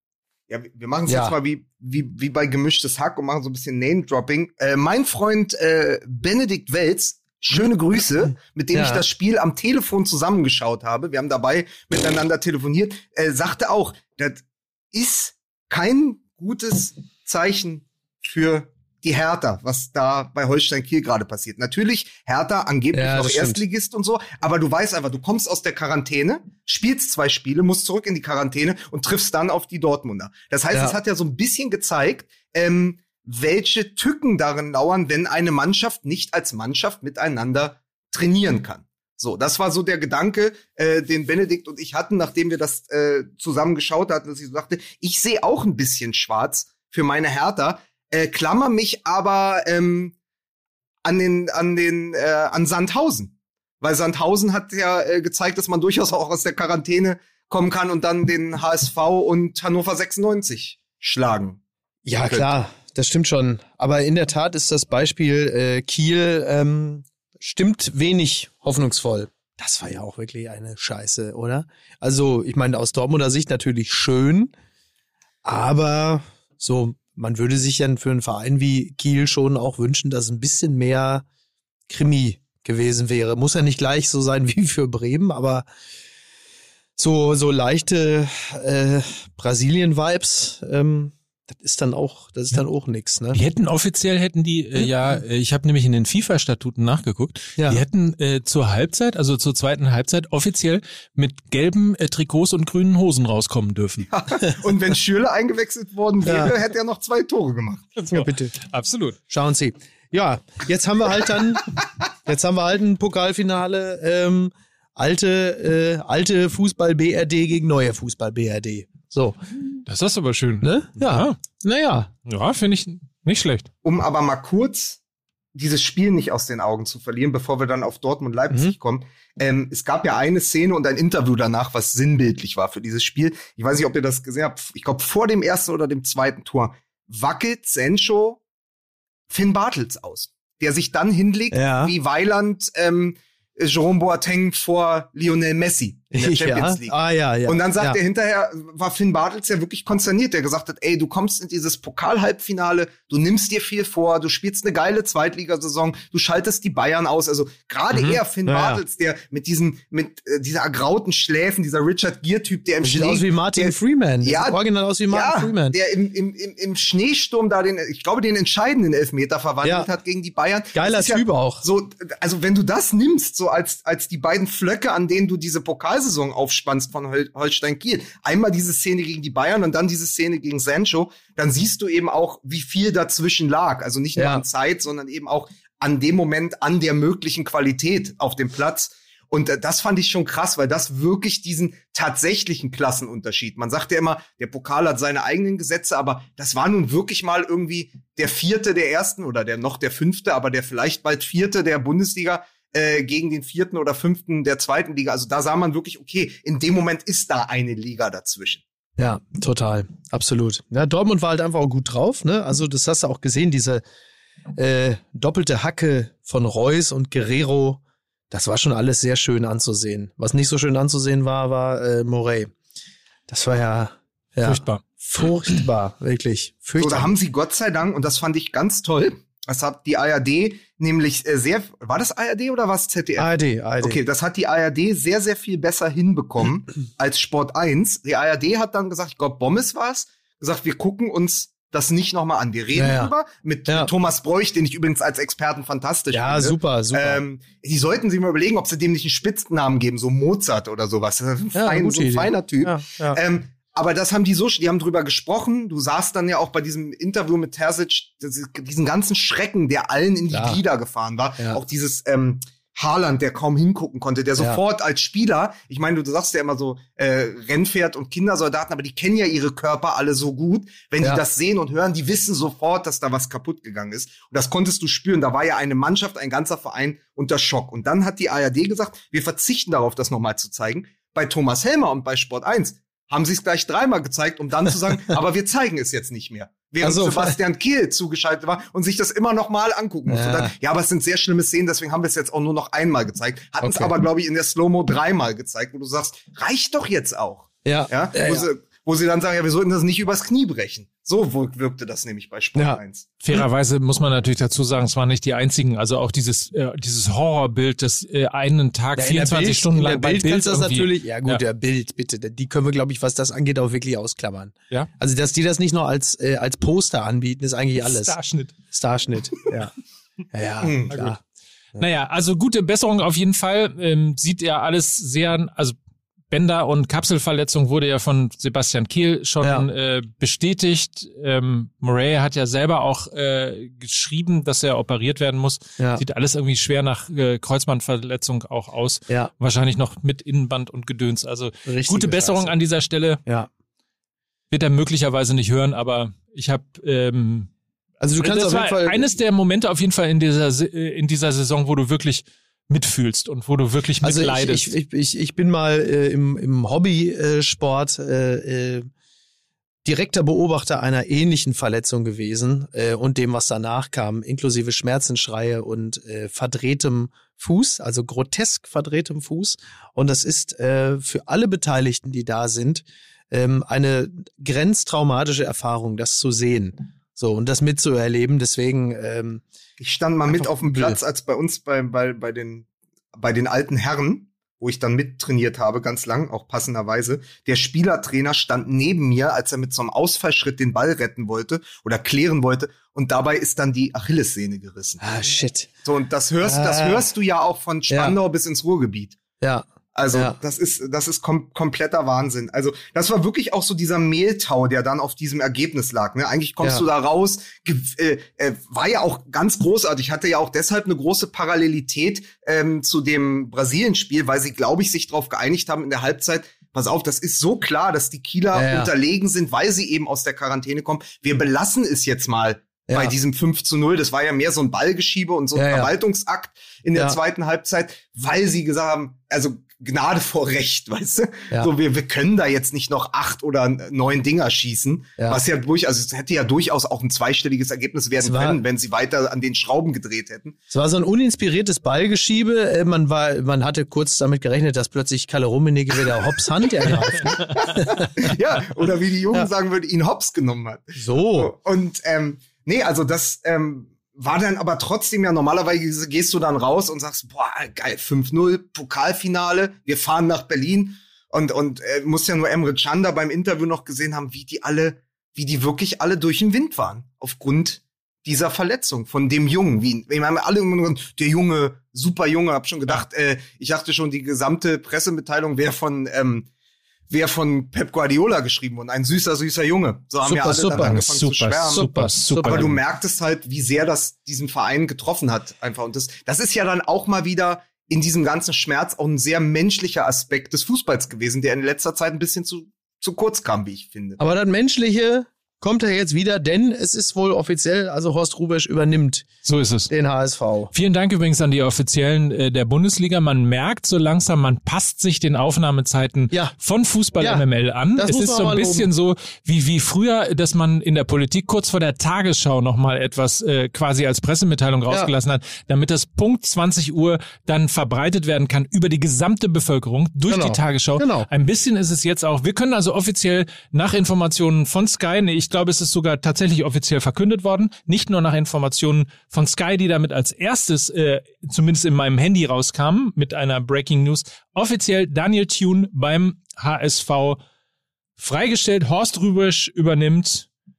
Ja, wir- wir machen es Ja. jetzt mal wie, wie, wie bei gemischtes Hack und machen so ein bisschen Name-Dropping. Äh, mein Freund äh, Benedikt Welz, schöne Grüße, mit dem Ja. ich das Spiel am Telefon zusammengeschaut habe. Wir haben dabei miteinander telefoniert. Äh, sagte auch, das ist kein gutes Zeichen für die Hertha, was da bei Holstein Kiel gerade passiert. Natürlich, Hertha angeblich Ja, noch stimmt. Erstligist und so, aber du weißt einfach, du kommst aus der Quarantäne, spielst zwei Spiele, musst zurück in die Quarantäne und triffst dann auf die Dortmunder. Das heißt, Ja. es hat ja so ein bisschen gezeigt, ähm, welche Tücken darin lauern, wenn eine Mannschaft nicht als Mannschaft miteinander trainieren kann. So, das war so der Gedanke, äh, den Benedikt und ich hatten, nachdem wir das äh, zusammen geschaut hatten, dass ich so sagte, ich sehe auch ein bisschen schwarz für meine Hertha, äh, klammer mich aber ähm, an den an den äh, an Sandhausen, weil Sandhausen hat ja äh, gezeigt, dass man durchaus auch aus der Quarantäne kommen kann und dann den HSV und Hannover 96 schlagen. Ja, könnte. klar, das stimmt schon. Aber in der Tat ist das Beispiel äh, Kiel ähm, stimmt wenig hoffnungsvoll. Das war ja auch wirklich eine Scheiße, oder? Also, ich meine, aus Dortmunder Sicht natürlich schön, aber so, man würde sich ja für einen Verein wie Kiel schon auch wünschen, dass ein bisschen mehr Krimi gewesen wäre. Muss ja nicht gleich so sein wie für Bremen, aber so, so leichte äh, Brasilien-Vibes, ähm, das ist dann auch, das ist dann auch nix, ne? Die hätten offiziell hätten die äh, ja, äh, ich habe nämlich in den FIFA-Statuten nachgeguckt, Ja. die hätten äh, zur Halbzeit, also zur zweiten Halbzeit offiziell mit gelben äh, Trikots und grünen Hosen rauskommen dürfen. Und wenn Schürle eingewechselt worden wäre, Ja. hätte er noch zwei Tore gemacht. Ja, bitte. Absolut. Schauen Sie. Ja, jetzt haben wir halt dann, jetzt haben wir halt ein Pokalfinale, ähm, alte, äh, alte Fußball-BRD gegen neue Fußball-BRD. So, Das ist aber schön. ne? Ja. Naja. Ja, finde ich nicht schlecht. Um aber mal kurz dieses Spiel nicht aus den Augen zu verlieren, bevor wir dann auf Dortmund Leipzig Mhm. kommen. Ähm, es gab ja eine Szene und ein Interview danach, was sinnbildlich war für dieses Spiel. Ich weiß nicht, ob ihr das gesehen habt. Ich glaube, vor dem ersten oder dem zweiten Tor wackelt Sancho Finn Bartels aus, der sich dann hinlegt Ja. wie Weiland ähm, Jerome Boateng vor Lionel Messi in der Champions ja. League. Ah, ja, ja. Und dann sagt ja. er hinterher, war Finn Bartels ja wirklich konsterniert, der gesagt hat, ey, du kommst in dieses Pokal-Halbfinale, du nimmst dir viel vor, du spielst eine geile Zweitligasaison, du schaltest die Bayern aus. Also gerade Mhm. er, Finn Ja, ja. Bartels, der mit diesen, mit äh, dieser ergrauten Schläfen, dieser Richard Gere-Typ, der im Sieht Schnee, aus wie Martin der, Freeman. Ja, Sieht original aus wie Martin ja, Freeman. der im, im, im, im Schneesturm da den, ich glaube, den entscheidenden Elfmeter verwandelt Ja. hat gegen die Bayern. Geiler Typ auch. So, also wenn du das nimmst, so als, als die beiden Flöcke, an denen du diese Pokalsaison aufspannst von Hol Holstein Kiel, einmal diese Szene gegen die Bayern und dann diese Szene gegen Sancho, dann siehst du eben auch, wie viel dazwischen lag. Also nicht nur Ja. an Zeit, sondern eben auch an dem Moment, an der möglichen Qualität auf dem Platz. Und äh, das fand ich schon krass, weil das wirklich diesen tatsächlichen Klassenunterschied. Man sagt ja immer, der Pokal hat seine eigenen Gesetze, aber das war nun wirklich mal irgendwie der vierte der ersten oder der noch der fünfte, aber der vielleicht bald vierte der Bundesliga äh, gegen den vierten oder fünften der zweiten Liga. Also da sah man wirklich, okay, in dem Moment ist da eine Liga dazwischen. Ja, total. Absolut. Ja, Dortmund war halt einfach auch gut drauf, ne? Also, das hast du auch gesehen, diese äh, doppelte Hacke von Reus und Guerrero. Das war schon alles sehr schön anzusehen. Was nicht so schön anzusehen war, war äh, Morey. Das war ja, ja Furchtbar. furchtbar, wirklich. So, Furchtbar. da haben sie Gott sei Dank, und das fand ich ganz toll, das hat die ARD nämlich äh, sehr, war das ARD oder was ZDF? ARD, ARD. Okay, das hat die ARD sehr, sehr viel besser hinbekommen als Sport 1. Die ARD hat dann gesagt, ich glaube, Bommes war's, gesagt, wir gucken uns das nicht nochmal an. Wir reden Ja, ja. drüber mit Ja. Thomas Bräuch, den ich übrigens als Experten fantastisch Ja, finde. super, super. Ähm, die sollten sich mal überlegen, ob sie dem nicht einen Spitznamen geben, so Mozart oder sowas. Das ist ein, Ja, fein, so ein feiner Typ. ja, ja. Ähm, aber das haben die so, die haben drüber gesprochen. Du saßt dann ja auch bei diesem Interview mit Terzic, diesen ganzen Schrecken, der allen in die Klar. Glieder gefahren war. Ja. Auch dieses ähm, Haaland, der kaum hingucken konnte, der Ja. sofort als Spieler, ich meine, du sagst ja immer so äh, Rennpferd und Kindersoldaten, aber die kennen ja ihre Körper alle so gut. Wenn Ja. die das sehen und hören, die wissen sofort, dass da was kaputt gegangen ist. Und das konntest du spüren. Da war ja eine Mannschaft, ein ganzer Verein unter Schock. Und dann hat die ARD gesagt, wir verzichten darauf, das nochmal zu zeigen. Bei Thomas Helmer und bei Sport 1 haben sie es gleich dreimal gezeigt, um dann zu sagen, aber wir zeigen es jetzt nicht mehr. Während Ach so. Sebastian Kehl zugeschaltet war und sich das immer noch mal angucken musste. Ja. Dann, ja, aber es sind sehr schlimme Szenen, deswegen haben wir es jetzt auch nur noch einmal gezeigt. Hatten es Okay. aber, glaube ich, in der Slow-Mo dreimal gezeigt, wo du sagst, reicht doch jetzt auch. ja, Ja? ja, ja. Wo sie dann sagen, ja, wir sollten das nicht übers Knie brechen. So wirk- wirkte das nämlich bei Sport Ja. 1. Fairerweise muss man natürlich dazu sagen, es waren nicht die einzigen. Also auch dieses, äh, dieses Horrorbild, das äh, einen Tag, Ja, in der 24 Bild- Stunden der lang bei Bild Bild kannst du das irgendwie- natürlich, ja gut, Ja. der Bild, bitte, die können wir, glaube ich, was das angeht, auch wirklich ausklammern. Ja. Also, dass die das nicht nur als, äh, als Poster anbieten, ist eigentlich alles. Starschnitt. Starschnitt, ja. Ja, ja, Hm, klar. Naja, also gute Besserung auf jeden Fall. Ähm, sieht ja alles sehr, also Bänder- und Kapselverletzung wurde ja von Sebastian Kehl schon Ja. äh, bestätigt. Ähm, Murray hat ja selber auch äh, geschrieben, dass er operiert werden muss. Ja. Sieht alles irgendwie schwer nach äh, Kreuzbandverletzung auch aus. Ja, Wahrscheinlich noch mit Innenband und Gedöns. Also Richtige gute Besserung Scheiße. an dieser Stelle. Ja. Wird er möglicherweise nicht hören, aber ich habe ähm, Also du kannst das auf jeden war Fall. eines der Momente auf jeden Fall in dieser Se- äh, in dieser Saison, wo du wirklich mitfühlst und wo du wirklich also ich, mitleidest. ich, ich, ich, ich bin mal äh, im, im Hobbysport äh, äh, direkter Beobachter einer ähnlichen Verletzung gewesen äh, und dem, was danach kam, inklusive Schmerzensschreie und äh, verdrehtem Fuß, also grotesk verdrehtem Fuß. Und das ist äh, für alle Beteiligten, die da sind, ähm, eine grenztraumatische Erfahrung, das zu sehen. So, und das mitzuerleben. Deswegen, ähm, Ich stand mal mit Einfach auf dem. Platz, als bei uns bei, bei, bei, den, bei den alten Herren, wo ich dann mittrainiert habe, ganz lang, auch passenderweise. Der Spielertrainer stand neben mir, als er mit so einem Ausfallschritt den Ball retten wollte oder klären wollte. Und dabei ist dann die Achillessehne gerissen. ah, shit. So, und das hörst, das Ah. hörst du ja auch von Spandau bis ins Ruhrgebiet. Ja, Also Ja. das ist das ist kom kompletter Wahnsinn. Also das war wirklich auch so dieser Mehltau, der dann auf diesem Ergebnis lag. Ne? Eigentlich kommst Ja. du da raus. Äh, äh, war ja auch ganz großartig. Hatte ja auch deshalb eine große Parallelität ähm, zu dem Brasilien-Spiel, weil sie, glaube ich, sich darauf geeinigt haben in der Halbzeit. Pass auf, das ist so klar, dass die Kieler Ja, unterlegen sind, weil sie eben aus der Quarantäne kommen. Wir belassen es jetzt mal Ja. bei diesem 5 zu 0. Das war ja mehr so ein Ballgeschiebe und so ein ja. Verwaltungsakt in der Ja. zweiten Halbzeit, weil sie gesagt haben, also Gnade vor Recht, weißt du? Ja. So, wir, wir können da jetzt nicht noch acht oder neun Dinger schießen, Ja. was ja durch, also es hätte ja durchaus auch ein zweistelliges Ergebnis werden war- können, wenn sie weiter an den Schrauben gedreht hätten. Es war so ein uninspiriertes Ballgeschiebe. Äh, Man war, man hatte kurz damit gerechnet, dass plötzlich Kalle Rummenigge wieder Hops Hand ergreift. ne? ja, oder wie die Jungen Ja. sagen würden, ihn hops genommen hat. So. Und ähm, nee, also das ähm, war dann aber trotzdem ja normalerweise gehst du dann raus und sagst, boah, geil, 5-0, Pokalfinale, wir fahren nach Berlin und und äh, muss ja nur Emre Can da beim Interview noch gesehen haben, wie die alle, wie die wirklich alle durch den Wind waren aufgrund dieser Verletzung von dem Jungen. Wie, wir haben alle immer der Junge, super Junge, hab schon gedacht, äh, ich dachte schon, die gesamte Pressemitteilung wäre von ähm, wäre von Pep Guardiola geschrieben worden. Ein süßer, süßer Junge. So haben Super, wir alle super, dann angefangen zu super, schwärmen. super, super. Aber du merktest halt, wie sehr das diesen Verein getroffen hat, einfach. Und das, das ist ja dann auch mal wieder in diesem ganzen Schmerz auch ein sehr menschlicher Aspekt des Fußballs gewesen, der in letzter Zeit ein bisschen zu, zu kurz kam, wie ich finde. Aber das Menschliche kommt er jetzt wieder, denn es ist wohl offiziell, also Horst Rubesch übernimmt So ist es. den HSV. Vielen Dank übrigens an die Offiziellen äh, der Bundesliga. Man merkt so langsam, man passt sich den Aufnahmezeiten Ja. von Fußball Ja, MML an. das Es ist so ein bisschen so wie, wie früher, dass man in der Politik kurz vor der Tagesschau nochmal etwas äh, quasi als Pressemitteilung rausgelassen hat, damit das Punkt 20 Uhr dann verbreitet werden kann über die gesamte Bevölkerung durch Genau. die Tagesschau. Genau. Ein bisschen ist es jetzt auch. Wir können also offiziell nach Informationen von Sky, nee, ich glaube, es ist sogar tatsächlich offiziell verkündet worden, nicht nur nach Informationen von Sky, die damit als erstes, äh, zumindest in meinem Handy rauskamen, mit einer Breaking News, offiziell Daniel Thune beim HSV freigestellt. Horst Rübisch übernimmt